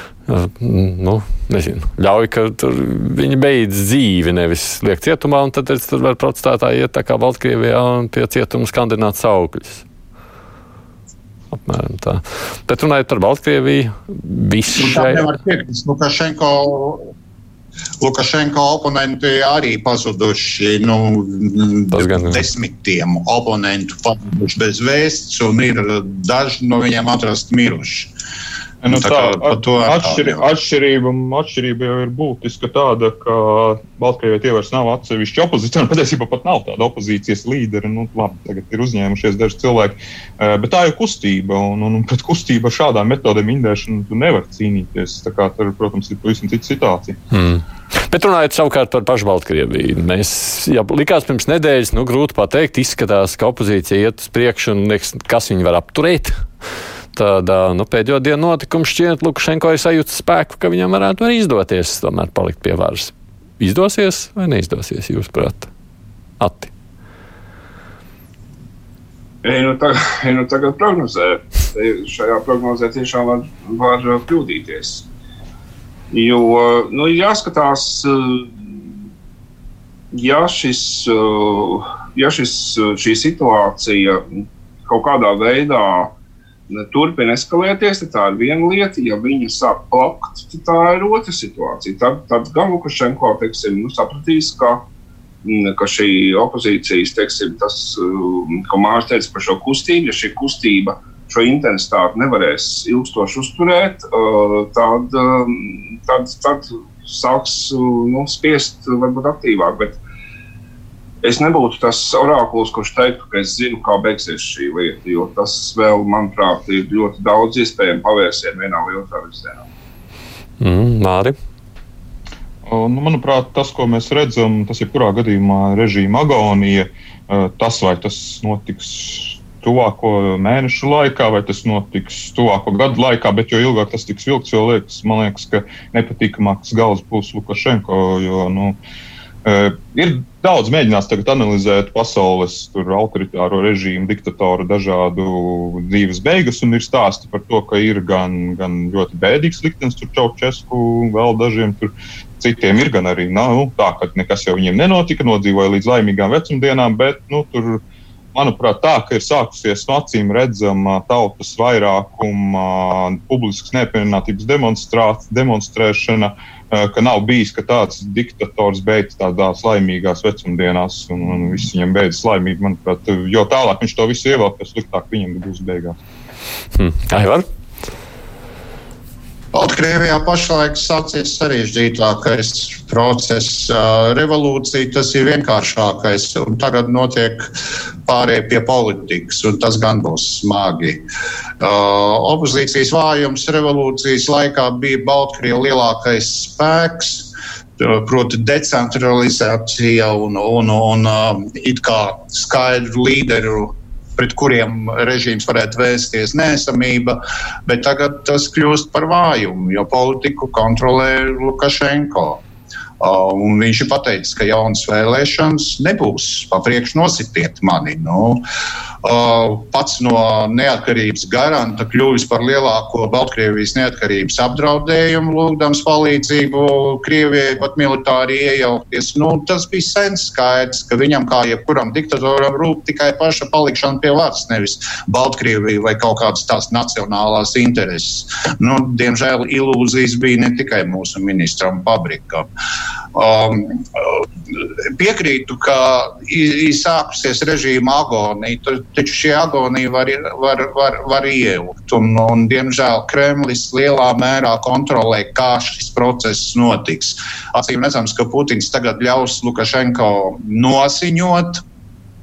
Nu, nezinu, ļauj, ka viņi beidz dzīvi, nevis liek cietumā, un tad tur var protestētāji iet tā kā Baltkrievijā un pie cietuma skandināt saukļus. Apmēram tā. Bet runājot par Baltkrieviju, visu nu, šai... nevar piekrist. Lukašenko, Lukašenko oponenti arī pazuduši. Nu, gan, desmitiem oponentu pazuduši bez vēsts, un ir daži no viņiem atrasti miruši. Nu, tā, tā, atšķiri, atšķirība, atšķirība jau ir būtiska tāda, ka Baltkrievijai tie vairs nav atsevišķi opozīcija. Patiesībā pat nav tāda opozīcijas līdera. Nu, labi, tagad ir uzņēmušies daži cilvēki. Eh, bet tā ir kustība, un, un pret kustību ar šādām metodēm indēšanu nevar cīnīties. Tā kā tur, protams, ir pavisam cita situācija. Hmm. Bet runājot savukārt par pašu Baltkrieviju, mēs jau likās pirms nedēļas, nu, grūti pateikt, izskatās, ka opozīcija iet uz priekšu un liekas, kas viņu var apturēt tad nu, pēdējo dienu notikumu šķiet, Lukašenko ir sajūta spēku, ka viņam varētu arī izdoties tomēr palikt pie varas. Izdosies vai neizdosies, jūsuprāt, Ati? Ja nu, tagad, ja nu tagad prognozē, šajā prognozē tiešām var, var kļūdīties. Jo nu, jāskatās, ja, šis, ja šis, šī situācija kaut kādā veidā turpina eskalēties, tad tā ir viena lieta. Ja viņa sāk plakt, tad tā ir otra situācija. Tad, tad gan Lukašenko teiksim, nu, sapratīs, ka, mm, ka šī opozīcijas, teiksim, tas, mm, ko Mārcis teica par šo kustību, ja šī kustība šo intensitāti nevarēs ilgstoši uzturēt, tad, mm, tad, tad sāks nu, spiest varbūt aktīvāk. Bet, Es nebūtu tas orakls, kurš teiktu, ka es zinu, kā beigsies šī lieta, jo tas vēl, manuprāt, ir ļoti daudz iespējamu pavērsienu vienā vai otrā virzienā. Mm, Māri? Nu, manuprāt, tas, ko mēs redzam, tas ir kurā gadījumā režīma agonija. Tas, vai tas notiks tuvāko mēnešu laikā, vai tas notiks tuvāko gadu laikā, bet jo ilgāk tas tiks vilkts, jo liekas, man liekas, ka nepatīkamāks gals būs Lukašenko. Jo, nu, Uh, ir daudz mēģināts tagad analizēt pasaules autoritāro režīmu, diktatoru dažādu dzīves beigas, un ir stāsti par to, ka ir gan, gan ļoti bēdīgs liktenis, tur Čaučesku, vēl dažiem tur. Citiem ir, gan arī nu, tā, ka nekas jau viņiem nenotika, nodzīvoja līdz laimīgām vecumdienām, bet nu, tur manuprāt, tā, ka ir sākusies acīm redzama tautas vairākuma, publiskas neapmierinātības demonstrēšana. Eh, ka nav bijis, ka tāds diktators beidzas tādās laimīgās vecumdienās, un, un viss viņam beidzas laimīgi. Manuprāt, jo tālāk viņš to visu ievelk, jo sliktāk viņam būs beigās. Hmm. Aivar? Baltkrievijā pašlaik sācies sarežģītākais process. Revolūcija tas ir vienkāršākais, un tagad notiek pārējai pie politikas, un tas gan būs smagi. Opozīcijas vājums revolūcijas laikā bija Baltkrievijas lielākais spēks proti, decentralizācija un, un, un, it kā skaidru līderu pret kuriem režīms varētu vēsties nēsamība, bet tagad tas kļūst par vājumu, jo politiku kontrolē Lukašenko. Uh, un viņš ir pateicis, ka jaunas vēlēšanas nebūs. Papriekš nositiet mani. Nu, pats no neatkarības garanta kļuvis par lielāko Baltkrievijas neatkarības apdraudējumu, lūgdams palīdzību Krievijai pat militāri iejaukties. Nu, tas bija sen skaidrs, ka viņam, kā jebkuram diktatoram, rūp tikai paša palikšana pie varas, nevis Baltkrievija vai kaut kādas tās nacionālās intereses. Nu, diemžēl ilūzijas bija ne tikai mūsu ministram Pabrikam. Um, piekrītu, ka ir sākusies režīma agonija, taču šī agonija var, var, var, var ieilgt. Un, un, diemžēl Kremlis lielā mērā kontrolē, kā šis process notiks. Acīm redzams, ka Putins tagad ļaus Lukašenko nosiņot